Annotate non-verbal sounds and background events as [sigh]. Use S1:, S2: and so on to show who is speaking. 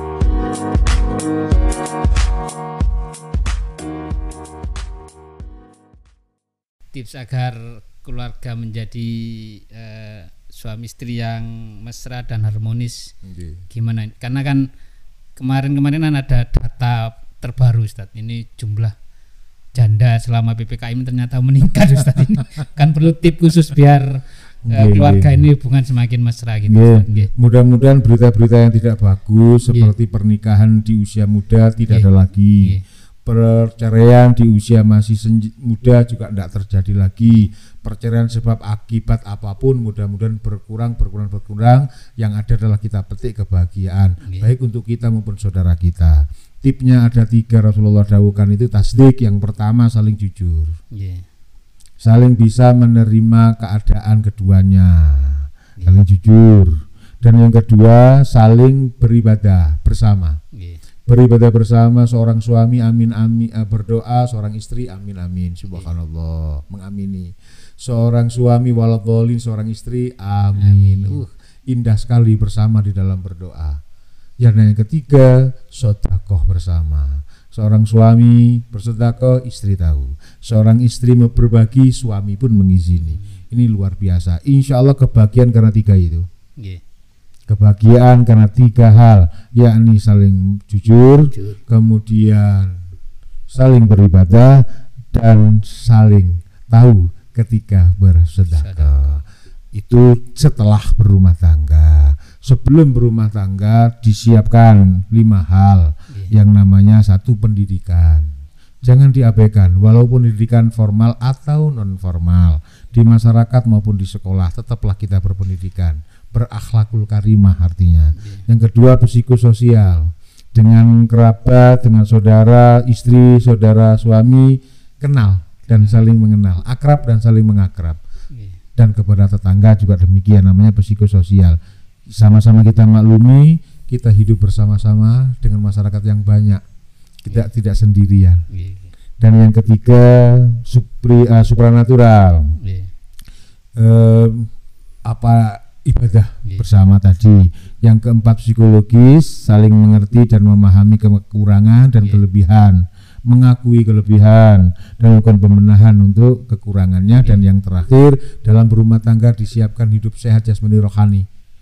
S1: tips agar keluarga menjadi eh, suami istri yang mesra dan harmonis. Gimana? Karena kan kemarin-kemarin kan ada data terbaru Ustaz. Ini jumlah janda selama PPKM ternyata meningkat [laughs] Ustaz. Ini kan perlu tip khusus biar eh, keluarga ini hubungan semakin mesra gitu.
S2: Mudah-mudahan berita-berita yang tidak bagus seperti pernikahan di usia muda tidak ada lagi. Perceraian di usia masih muda juga tidak terjadi lagi. Perceraian sebab akibat apa pun mudah-mudahan berkurang berkurang berkurang. Yang ada adalah kita petik kebahagiaan
S1: Nggih.
S2: baik untuk kita maupun saudara kita. Tipnya ada tiga Rasulullah dawuhkan itu tasdik. Yang pertama saling jujur
S1: Nggih.
S2: saling bisa menerima keadaan keduanya, saling jujur. Dan yang kedua, saling beribadah bersama.
S1: Nggih.
S2: Beribadah bersama seorang suami amin amin eh, berdoa, seorang istri amin amin subhanallah mengamini. Seorang suami waladhdallin, seorang istri amin. Uh, indah sekali bersama di dalam berdoa. Yang yang ketiga, sodakoh bersama. Seorang suami bersedekah, istri tahu. Seorang istri berbagi, suami pun mengizini. Ini luar biasa. Insya Allah kebahagiaan karena tiga itu. Kebahagiaan karena tiga hal, yakni saling jujur,
S1: Jujur.
S2: kemudian saling beribadah dan saling tahu ketika bersedekah. Itu setelah berumah tangga. Sebelum berumah tangga disiapkan lima hal
S1: Iya.
S2: yang namanya satu pendidikan. Jangan diabaikan, walaupun pendidikan formal atau non formal di masyarakat maupun di sekolah, tetaplah kita berpendidikan, berakhlakul karimah artinya. Yang kedua psikososial, dengan kerabat, dengan saudara, istri, saudara, suami, kenal dan saling mengenal, akrab dan saling mengakrab
S1: Nggih.
S2: dan kepada tetangga juga demikian namanya psikososial. Sama-sama kita maklumi, kita hidup bersama-sama dengan masyarakat yang banyak. Tidak tidak sendirian.
S1: Nggih.
S2: Dan yang ketiga supri, eh, supranatural.
S1: Nggih.
S2: Eh, apa ibadah
S1: Iya.
S2: bersama tadi. Yang keempat psikologis, saling mengerti dan memahami kekurangan dan
S1: Iya.
S2: kelebihan, mengakui kelebihan dan melakukan pembenahan untuk kekurangannya dan yang terakhir dalam berumah tangga disiapkan hidup sehat jasmani rohani,